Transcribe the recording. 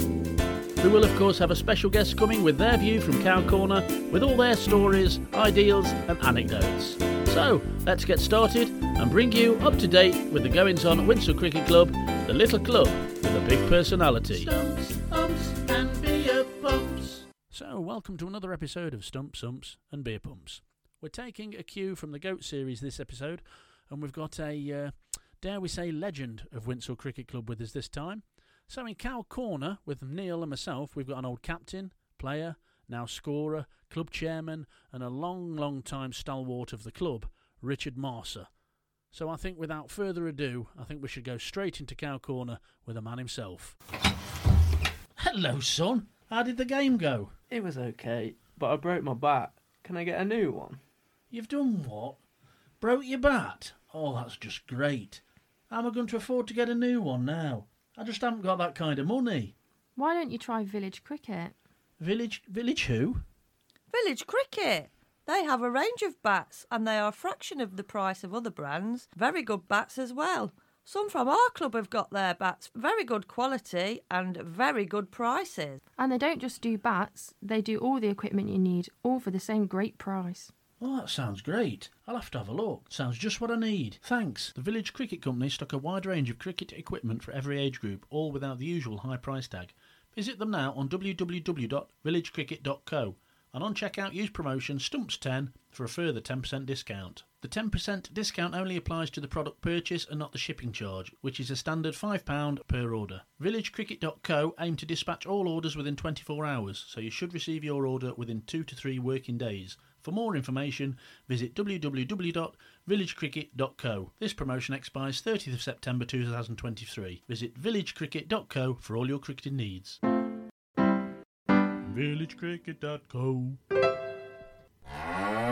We will, of course, have a special guest coming with their view from Cow Corner with all their stories, ideals, and anecdotes. So, let's get started and bring you up to date with the goings on at Winshill Cricket Club, the little club with a big personality. So, welcome to another episode of Stumps Umps and Beer Pumps. We're taking a cue from the Goat series this episode, and we've got a, uh, dare we say, legend of Winshill Cricket Club with us this time. So in Cow Corner, with Neil and myself, we've got an old captain, player, now scorer, club chairman, and a long, long time stalwart of the club, Richard Marcer. So I think without further ado, I think we should go straight into Cow Corner with the man himself. Hello, son. How did the game go? It was okay, but I broke my bat. Can I get a new one? You've done what? Broke your bat? Oh, that's just great. How am I going to afford to get a new one now? I just haven't got that kind of money. Why don't you try village cricket? Village, village who? Village Cricket. They have a range of bats and they are a fraction of the price of other brands. Very good bats as well. Some from our club have got their bats very good quality and very good prices. And they don't just do bats, they do all the equipment you need, all for the same great price. Oh, that sounds great. I'll have to have a look. Sounds just what I need. Thanks. The Village Cricket Company stock a wide range of cricket equipment for every age group, all without the usual high price tag. Visit them now on www.villagecricket.co and on checkout use promotion STUMPS10 for a further 10% discount. The 10% discount only applies to the product purchase and not the shipping charge, which is a standard £5 per order. VillageCricket.co aim to dispatch all orders within 24 hours, so you should receive your order within 2 to 3 working days. For more information, visit www.villagecricket.co. This promotion expires 30th of September 2023. Visit villagecricket.co for all your cricketing needs. villagecricket.co